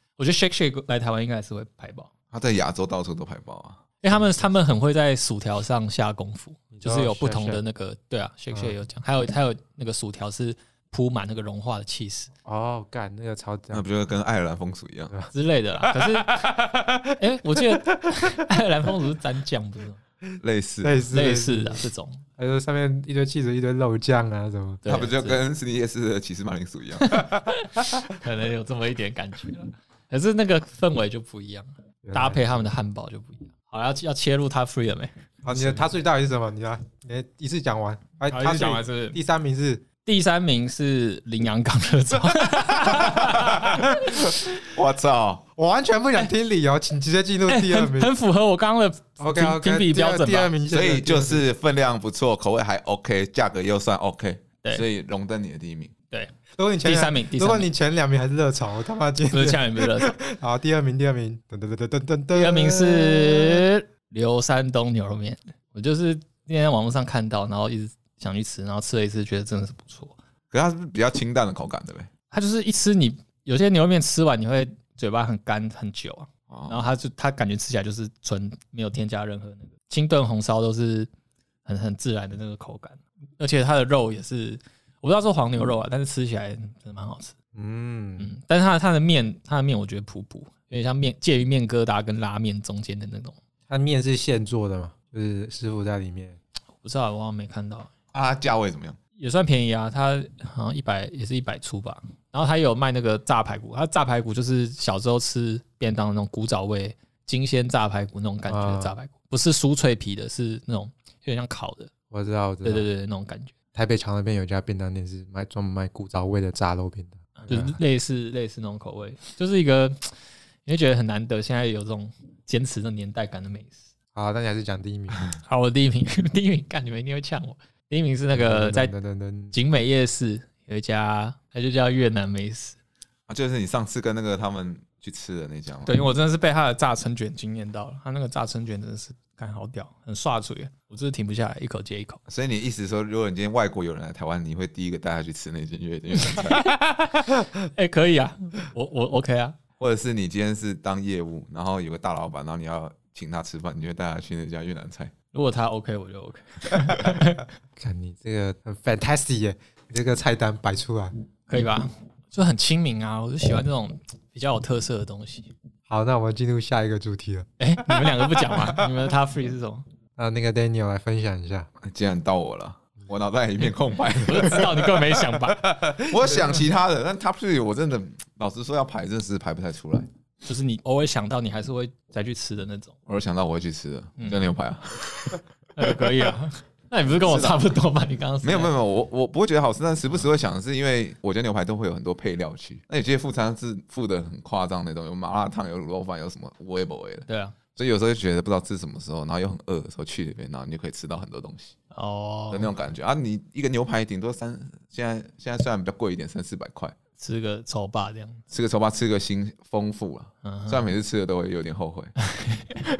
我觉得 Shake Shake 来台湾应该还是会排爆。它在亚洲到处都排爆啊。因为他们他们很会在薯条上下功夫，知就道是有不同哦 shake 的 shake 那个对啊，shake shake 嗯有讲，还有还有那个薯条是铺满那个融化的 cheese 哦，干那个超那屌，不就跟爱尔兰风俗一样？之类的啦。可是， 哎、我记得爱尔兰风俗是沾酱，不是吗类似，类似类似的，这种，还有上面一堆气质、一堆肉酱啊什么，对它不就这跟斯尼夜市的起司马铃薯一样？ 可能有这么一点感觉了。可是那个氛围就不一样，搭配他们的汉堡就不一样。好，要要切入他 free 了没？好，你的他最到底是什么？你来，你一次讲完，哎，好，一他直最讲完是不是？第三名是第三名是羚羊港热潮，我操！我完全不想听理由，请直接进入 第二 很名。很符合我刚刚的 OK 评 OK，评比标准吧第二名，所以就是分量不错，口味还 OK，价格又算 OK，对所以荣登你的第一名。对，如果你前第两三名，第如三果名。你前两名还是热潮，我他妈今不是天呛人，不是热炒。 好第二名，第二名，噔噔噔噔噔噔，第二名是刘山东牛肉面，我就是那天在网络上看到，然后一直想去吃，然后吃了一次，觉得真的是不错。可是它是比较清淡的口感，对不对？它就是一吃你有些牛肉面吃完你会嘴巴很干很久啊，然后哦，它就它感觉吃起来就是纯没有添加任何那个清炖红烧都是很很自然的那个口感，而且它的肉也是我不知道是黄牛肉啊，但是吃起来真的蛮好吃。嗯，嗯，但是它的它的面它的面我觉得普普，有点像面介于面疙瘩跟拉面中间的那种。它面是现做的嘛，就是师傅在里面，不知道，我好像没看到，啊，价位怎么样？也算便宜啊，它好像一百也是一百出吧。然后它也有卖那个炸排骨，它炸排骨就是小时候吃便当那种古早味金鲜炸排骨那种感觉的炸排骨，不是酥脆皮的，是那种有点像烤的，我知道，我知道，对对对，那种感觉，台北桥那边有一家便当店是卖专门卖古早味的炸肉便当，就是类似类似那种口味，就是一个你会觉得很难得，现在有这种坚持的年代感的美食。好，那你还是讲第一名，好，我第一名，第一名，干你们一定会呛我。第一名 嗯是那个在噔噔噔，景美夜市有一家，它就叫越南美食。啊，就是你上次跟那个他们去吃的那家吗？对，因为我真的是被他的炸春卷惊艳到了，他那个炸春卷真的是看好屌，很刷嘴，啊我真是停不下来，一口接一口。所以你意思说，如果你今天外国有人来台湾，你会第一个带他去吃那间越越南菜， 哎、可以啊，我我 OK 啊，或者是你今天是当业务，然后有个大老板，然后你要请他吃饭，你就带他去那家越南菜。如果他 OK 我就 OK，看你这个很 fantastic 耶，你这个菜单摆出来。可以吧？就很亲民啊，我就喜欢这种比较有特色的东西。好，那我们进入下一个主题了。哎、你们两个不讲吗？你们的他 free 是什么？那那个 Daniel 来分享一下，啊既然到我了，我脑袋一片空白。我就知道你根本没想吧， 我想其他的，但 Top Three 我真的老实说要排，真的是排不太出来。 就是你偶尔想到，你还是会再去吃的那种。我就想到我会去吃的，嗯像牛排啊，那就可以啊， 那你不是跟我差不多吗？你刚刚没有没有有，没有，我我不会觉得好吃，但时不时会想，是因为我觉得牛排都会有很多配料去，那有些副餐是附的很夸张那种，有麻辣烫，有卤肉饭，有什么无味不味的，对啊，所以有时候就觉得不知道吃什么时候，然后又很饿的时候去那边，然后你就可以吃到很多东西。啊、哦的那，种感觉啊。你一个牛排顶多三，现在现在虽然比较贵一点，三四百块，吃个丑霸这样，吃个丑八吃个心丰富了。嗯虽然每次吃的都会有点 后悔。